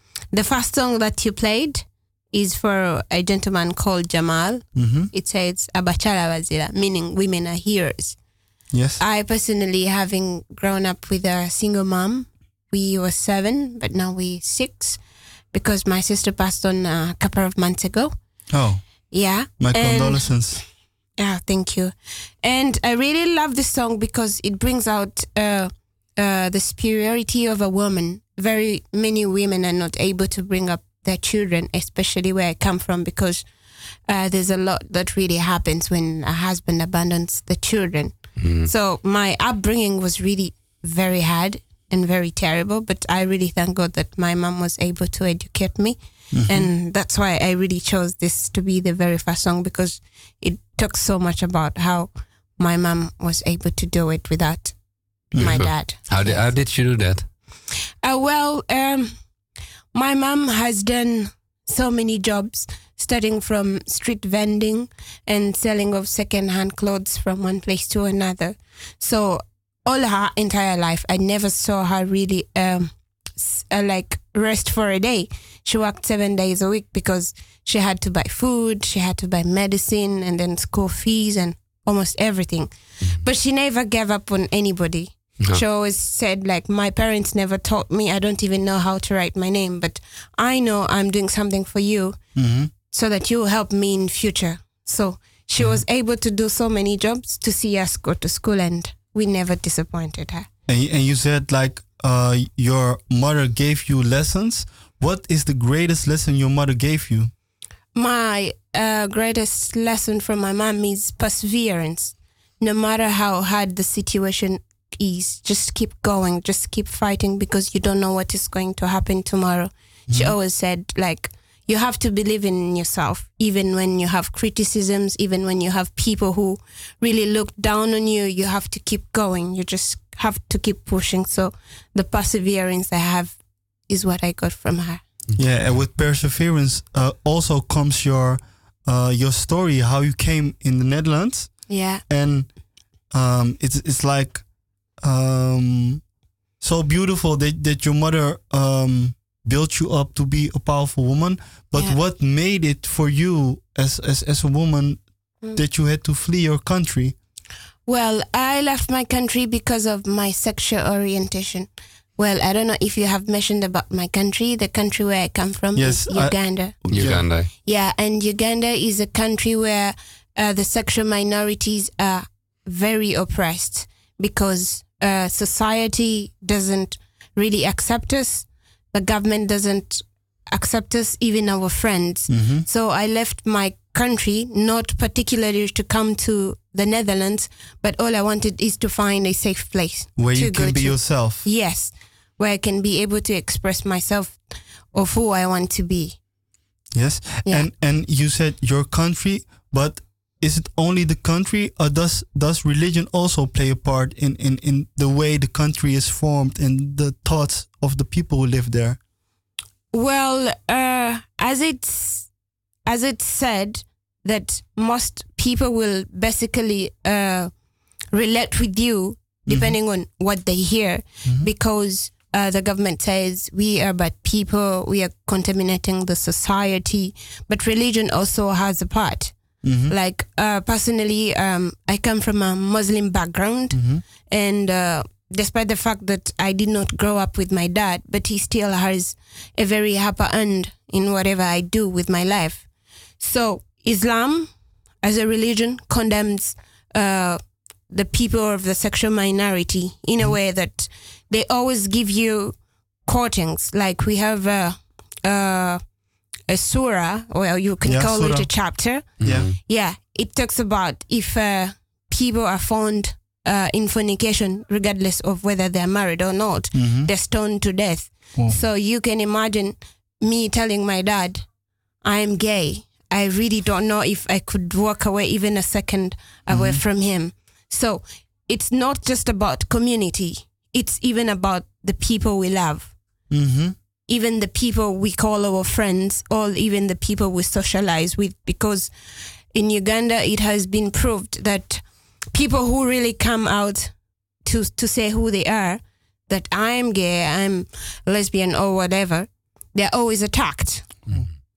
the first song that you played is for a gentleman called Jamal. Mm-hmm. It says Abachala Wazira, meaning women are heroes. Yes. I personally, having grown up with a single mom, we were seven, but now we six because my sister passed on a couple of months ago. oh, Yeah. my And- condolences. Yeah, thank you. And I really love this song because it brings out uh, uh, the superiority of a woman. Very many women are not able to bring up their children, especially where I come from, because uh, there's a lot that really happens when a husband abandons the children. So my upbringing was really very hard and very terrible, but I really thank God that my mom was able to educate me. And that's why I really chose this to be the very first song because it talks so much about how my mom was able to do it without my dad. How did how did you do that? Uh, well, um, my mom has done so many jobs, starting from street vending and selling of second-hand clothes from one place to another. So all her entire life, I never saw her really um, uh, like rest for a day. She worked seven days a week because she had to buy food, she had to buy medicine, and then school fees and almost everything. But she never gave up on anybody. She always said, like, my parents never taught me. I don't even know how to write my name, but I know I'm doing something for you Mm-hmm. so that you will help me in future. So she was able to do so many jobs to see us go to school, and we never disappointed her. And and you said like uh, your mother gave you lessons. What is the greatest lesson your mother gave you? My uh, greatest lesson from my mom is perseverance. No matter how hard the situation is, just keep going, just keep fighting because you don't know what is going to happen tomorrow. She always said, like, you have to believe in yourself, even when you have criticisms, even when you have people who really look down on you, you have to keep going. You just have to keep pushing. So the perseverance I have is what I got from her. Yeah, and with perseverance uh, also comes your uh, your story, how you came in the Netherlands, Yeah. and um, it's it's like um, so beautiful that that your mother um, built you up to be a powerful woman. But Yeah. what made it for you as as as a woman Mm. that you had to flee your country? Well, I left my country because of my sexual orientation. Well, I don't know if you have mentioned about my country, the country where I come from Yes, is I- Uganda. Yeah. Uganda. Yeah, and Uganda is a country where uh, the sexual minorities are very oppressed because uh, society doesn't really accept us. The government doesn't accept us, even our friends. Mhm. So I left my country, not particularly to come to the Netherlands, but all I wanted is to find a safe place Where you can be to. yourself. Yes, where I can be able to express myself of who I want to be. Yes. Yeah. And and you said your country, but is it only the country or does does religion also play a part in, in, in the way the country is formed and the thoughts of the people who live there? Well, uh, as it's as it's said that most people will basically uh, relate with you depending on what they hear, because uh, the government says we are bad people, we are contaminating the society, but religion also has a part. Like uh, personally, um, I come from a Muslim background, and uh, despite the fact that I did not grow up with my dad, but he still has a very upper hand in whatever I do with my life. So Islam, as a religion, condemns uh, the people of the sexual minority in a way that they always give you quotings. Like we have a, a, a surah, or you can Yeah, call it a chapter. Yeah. Yeah, it talks about if uh, people are found uh, in fornication, regardless of whether they're married or not, they're stoned to death. Oh. So you can imagine me telling my dad, I'm gay. I really don't know if I could walk away even a second away from him. So it's not just about community, it's even about the people we love Mm-hmm. Even the people we call our friends or even the people we socialize with because in Uganda it has been proved that people who really come out to to say who they are that I'm gay, I'm lesbian or whatever, they're always attacked. Mm.